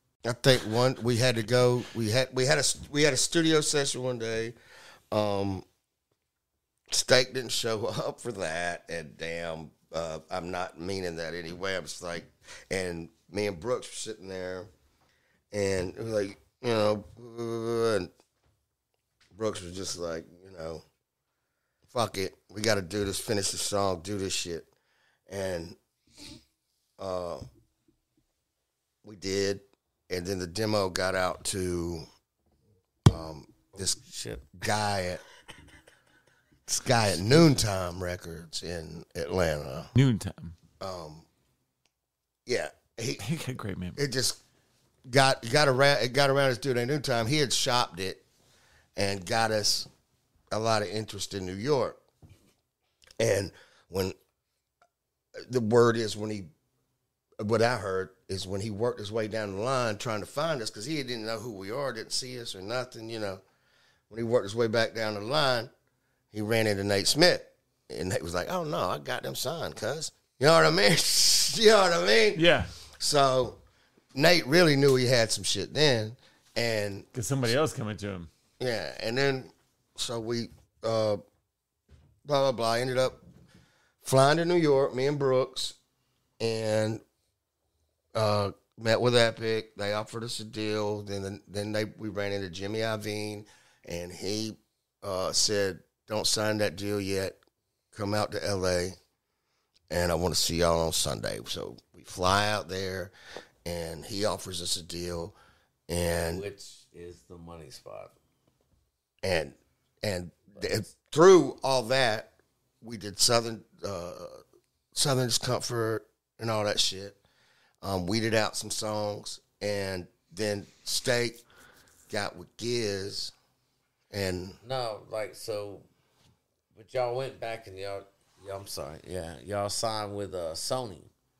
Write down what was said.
I think one we had to go. We had we had a we had a studio session one day. Um, Steak didn't show up for that, and damn, uh, I'm not meaning that anyway. I was like, and me and Brooks were sitting there, and it was like, you know, and Brooks was just like, you know, fuck it, we got to do this, finish the song, do this shit, and uh, we did, and then the demo got out to um, this Shit. guy at this guy at Noontime Records in Atlanta. Noontime. Yeah, he He got great memory. it just got got around it got around his dude at Noontime. He had shopped it and got us a lot of interest in New York. And when the word is when he what I heard is when he worked his way down the line trying to find us because he didn't know who we are, didn't see us or nothing, you know. When he worked his way back down the line, he ran into Nate Smith. And Nate was like, Oh no, I got them signed, cuz. You know what I mean? you know what I mean? Yeah, So Nate really knew he had some shit then. And because somebody else coming to him. yeah, and then so we uh blah blah blah ended up flying to New York, me and Brooks, and uh met with Epic. They offered us a deal. Then then they we ran into Jimmy Iovine and he uh said, Don't sign that deal yet. Come out to LA and I want to see y'all on Sunday. So we fly out there and he offers us a deal and Which is the money spot. and and th- through all that, we did Southern uh, Southern Discomfort and all that shit. Um, weeded out some songs, and then State got with Giz, and No, like so, but y'all went back and y'all. Yeah, I'm sorry. Yeah, y'all signed with uh, Sony.